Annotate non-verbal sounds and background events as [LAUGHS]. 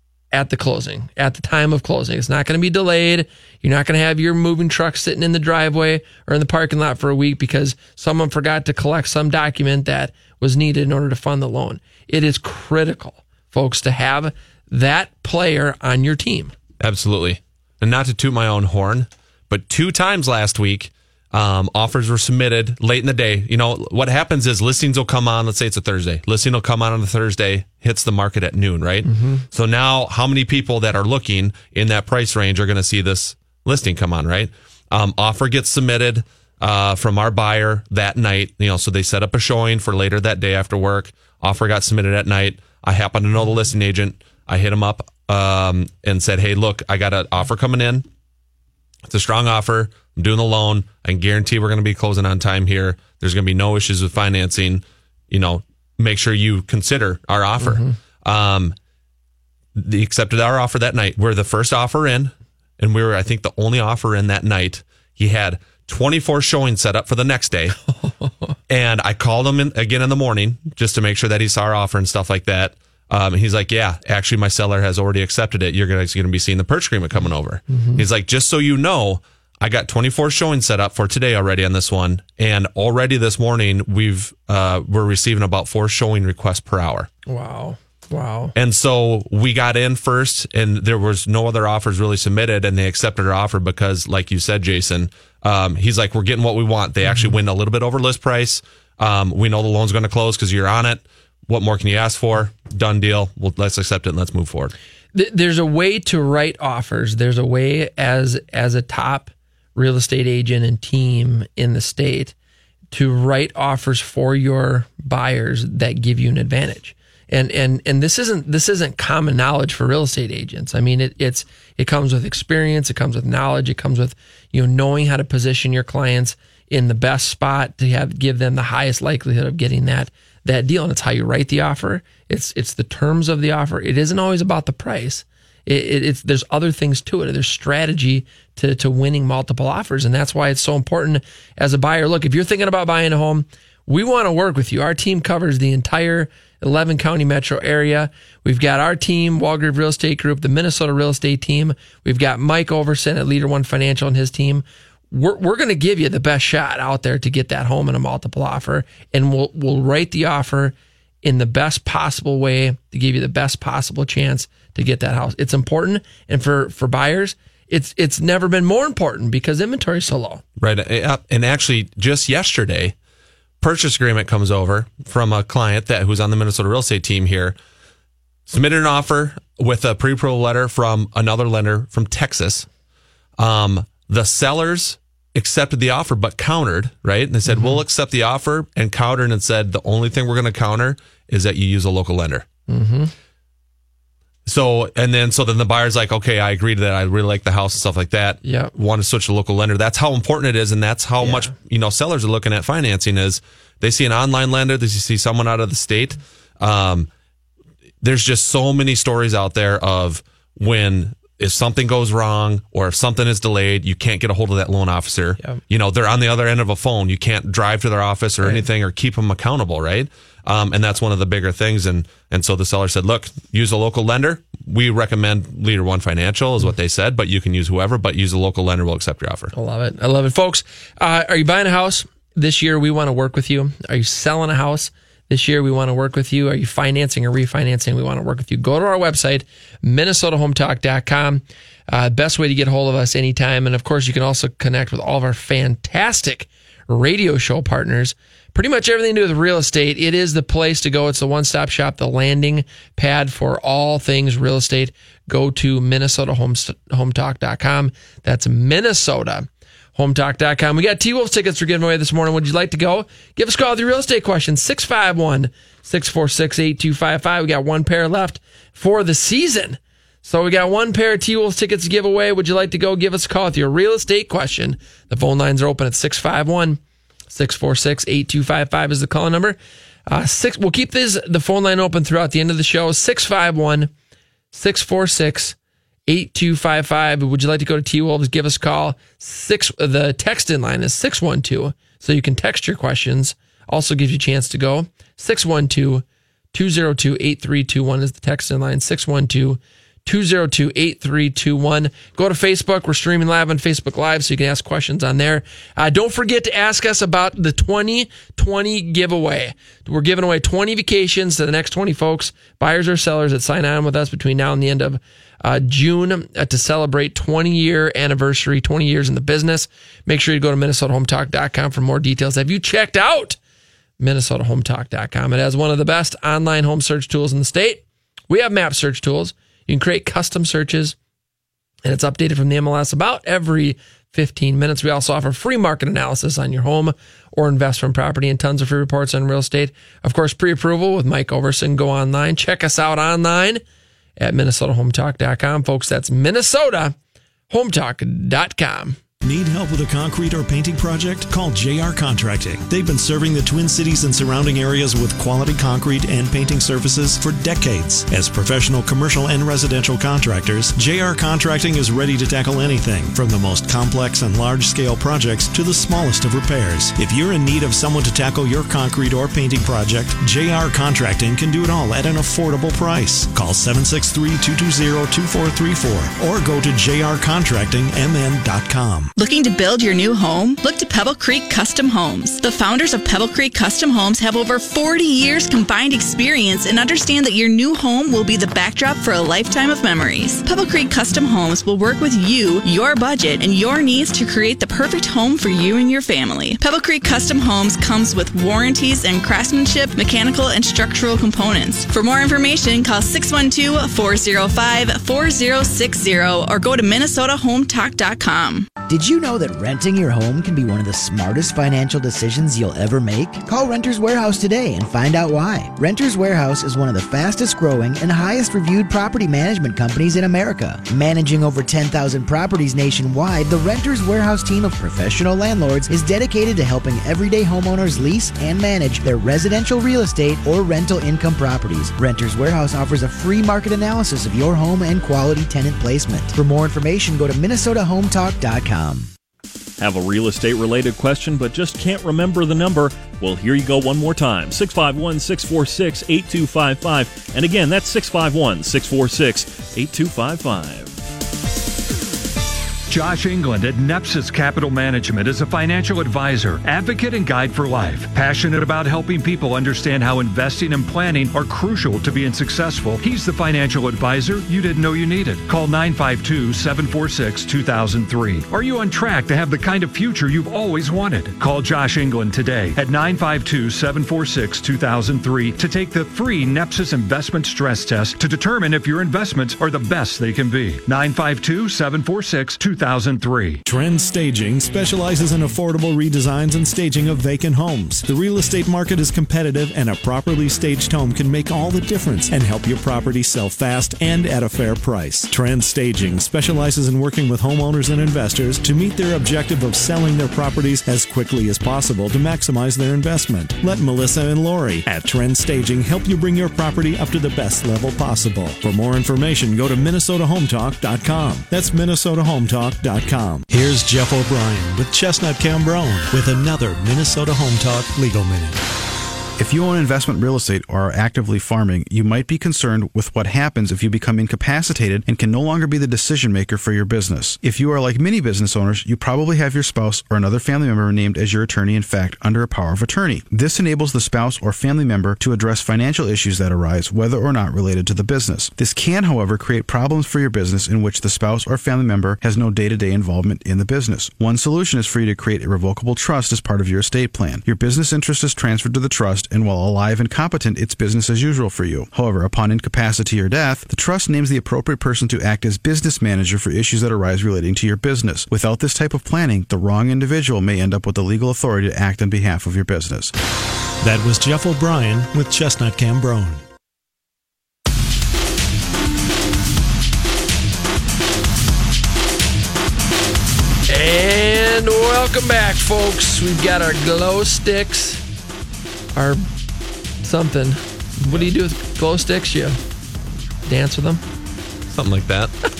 at the closing, at the time of closing. It's not going to be delayed. You're not going to have your moving truck sitting in the driveway or in the parking lot for a week because someone forgot to collect some document that was needed in order to fund the loan. It is critical, folks, to have that player on your team. Absolutely. And not to toot my own horn, but two times last week, um, offers were submitted late in the day. You know, what happens is listings will come on, let's say it's a Thursday. Listing will come on on a Thursday, hits the market at noon, right? So now how many people that are looking in that price range are going to see this listing come on, right? Um, offer gets submitted uh, from our buyer that night. You know, so they set up a showing for later that day after work. Offer got submitted at night. I happen to know the listing agent. I hit him up um, and said, "Hey, look, I got an offer coming in. It's a strong offer. I'm doing the loan. I can guarantee we're going to be closing on time here. There's going to be no issues with financing. You know, make sure you consider our offer." Um, they accepted our offer that night. We're the first offer in, and we were, I think, the only offer in that night. He had 24 showings set up for the next day. [LAUGHS] and I called him in, again in the morning just to make sure that he saw our offer and stuff like that. Um, he's like, yeah, actually, my seller has already accepted it. You're going to be seeing the purchase agreement coming over. He's like, just so you know, I got 24 showings set up for today already on this one, and already this morning we've uh, we're receiving about four showing requests per hour. Wow. Wow. And so we got in first, and there was no other offers really submitted, and they accepted our offer because, like you said, Jason, um, he's like, we're getting what we want. They actually win a little bit over list price. Um, we know the loan's going to close because you're on it. What more can you ask for? Done deal. Well, let's accept it and let's move forward. There's a way to write offers. There's a way as as a top real estate agent and team in the state to write offers for your buyers that give you an advantage. And and and this isn't this isn't common knowledge for real estate agents. I mean, it, it's it comes with experience, it comes with knowledge, it comes with you know knowing how to position your clients in the best spot to have give them the highest likelihood of getting that that deal. And it's how you write the offer. It's it's the terms of the offer. It isn't always about the price. It, it, it's there's other things to it. There's strategy to to winning multiple offers, and that's why it's so important as a buyer. Look, if you're thinking about buying a home, we want to work with you. Our team covers the entire 11 county metro area. We've got our team, Walgrave Real Estate Group, the Minnesota Real Estate Team. We've got Mike Overson at Leader One Financial and his team. We're, we're going to give you the best shot out there to get that home in a multiple offer and we'll we'll write the offer in the best possible way to give you the best possible chance to get that house it's important and for for buyers it's it's never been more important because inventory is so low Right. Uh, And actually, just yesterday, purchase agreement comes over from a client that who's on the Minnesota real estate team here. Submitted an offer with a pre-approval letter from another lender from Texas. Um, the sellers accepted the offer but countered. Right. And they said we'll accept the offer and countered and said the only thing we're going to counter is that you use a local lender. mm-hmm. So and then so then the buyer's like, okay, I agree to that. I really like the house and stuff like that. Yeah. Want to switch to local lender. That's how important it is, and that's how much you know sellers are looking at financing. Is they see an online lender, they see someone out of the state. Um, there's just so many stories out there of when if something goes wrong or if something is delayed, you can't get a hold of that loan officer. You know, they're on the other end of a phone. You can't drive to their office or Right. anything or keep them accountable, right? Um, and that's one of the bigger things. And and so the seller said, look, use a local lender. We recommend Leader One Financial is what they said, but you can use whoever, but use a local lender. We'll accept your offer. I love it. I love it. Folks, uh, are you buying a house this year? We want to work with you. Are you selling a house this year? We want to work with you. Are you financing or refinancing? We want to work with you. Go to our website, minnesotahometalk.com. Uh, best way to get a hold of us anytime. And of course, you can also connect with all of our fantastic radio show partners. Pretty much everything to do with real estate. It is the place to go. It's the one stop shop, the landing pad for all things real estate. Go to minnesotahometalk.com. That's Minnesota hometalk.com. We got T Wolves tickets for giving away this morning. Would you like to go? Give us a call with your real estate questions 651 646 8255. We got one pair left for the season. So we got one pair of T Wolves tickets to give away. Would you like to go? Give us a call with your real estate question. The phone lines are open at 651 646 8255 is the call number. Uh, six, we'll keep this, the phone line open throughout the end of the show 651 646 8255. Would you like to go to T Wolves? Give us a call. Six, the text in line is 612. So you can text your questions. Also gives you a chance to go. 612 202 8321 is the text in line. 612 202 8321. Go to Facebook. We're streaming live on Facebook Live, so you can ask questions on there. Uh, don't forget to ask us about the 2020 giveaway. We're giving away 20 vacations to the next 20 folks, buyers or sellers that sign on with us between now and the end of uh, June uh, to celebrate 20 year anniversary, 20 years in the business. Make sure you go to MinnesotaHometalk.com for more details. Have you checked out MinnesotaHometalk.com? It has one of the best online home search tools in the state. We have map search tools. You can create custom searches, and it's updated from the MLS about every 15 minutes. We also offer free market analysis on your home or investment property and tons of free reports on real estate. Of course, pre approval with Mike Overson. Go online. Check us out online at MinnesotaHometalk.com. Folks, that's MinnesotaHometalk.com. Need help with a concrete or painting project? Call JR Contracting. They've been serving the Twin Cities and surrounding areas with quality concrete and painting services for decades. As professional commercial and residential contractors, JR Contracting is ready to tackle anything from the most complex and large scale projects to the smallest of repairs. If you're in need of someone to tackle your concrete or painting project, JR Contracting can do it all at an affordable price. Call 763 220 2434 or go to jrcontractingmn.com. Looking to build your new home? Look to Pebble Creek Custom Homes. The founders of Pebble Creek Custom Homes have over 40 years combined experience and understand that your new home will be the backdrop for a lifetime of memories. Pebble Creek Custom Homes will work with you, your budget, and your needs to create the perfect home for you and your family. Pebble Creek Custom Homes comes with warranties and craftsmanship, mechanical, and structural components. For more information, call 612 405 4060 or go to MinnesotaHometalk.com. Did you know that renting your home can be one of the smartest financial decisions you'll ever make? Call Renters Warehouse today and find out why. Renters Warehouse is one of the fastest growing and highest reviewed property management companies in America. Managing over 10,000 properties nationwide, the Renters Warehouse team of professional landlords is dedicated to helping everyday homeowners lease and manage their residential real estate or rental income properties. Renters Warehouse offers a free market analysis of your home and quality tenant placement. For more information, go to minnesotahometalk.com. Have a real estate related question but just can't remember the number? Well, here you go one more time 651 646 8255. And again, that's 651 646 8255. Josh England at Nepsis Capital Management is a financial advisor, advocate, and guide for life. Passionate about helping people understand how investing and planning are crucial to being successful, he's the financial advisor you didn't know you needed. Call 952 746 2003. Are you on track to have the kind of future you've always wanted? Call Josh England today at 952 746 2003 to take the free Nepsis investment stress test to determine if your investments are the best they can be. 952 746 2003. Trend Staging specializes in affordable redesigns and staging of vacant homes. The real estate market is competitive, and a properly staged home can make all the difference and help your property sell fast and at a fair price. Trend Staging specializes in working with homeowners and investors to meet their objective of selling their properties as quickly as possible to maximize their investment. Let Melissa and Lori at Trend Staging help you bring your property up to the best level possible. For more information, go to MinnesotaHometalk.com. That's MinnesotaHometalk.com. Here's Jeff O'Brien with Chestnut Cambronne with another Minnesota Home Talk Legal Minute. If you own investment real estate or are actively farming, you might be concerned with what happens if you become incapacitated and can no longer be the decision maker for your business. If you are like many business owners, you probably have your spouse or another family member named as your attorney, in fact, under a power of attorney. This enables the spouse or family member to address financial issues that arise, whether or not related to the business. This can, however, create problems for your business in which the spouse or family member has no day to day involvement in the business. One solution is for you to create a revocable trust as part of your estate plan. Your business interest is transferred to the trust and while alive and competent, it's business as usual for you. However, upon incapacity or death, the trust names the appropriate person to act as business manager for issues that arise relating to your business. Without this type of planning, the wrong individual may end up with the legal authority to act on behalf of your business. That was Jeff O'Brien with Chestnut Cambronne. And welcome back, folks. We've got our glow sticks, our something. What do you do with glow sticks? You dance with them? Something like that.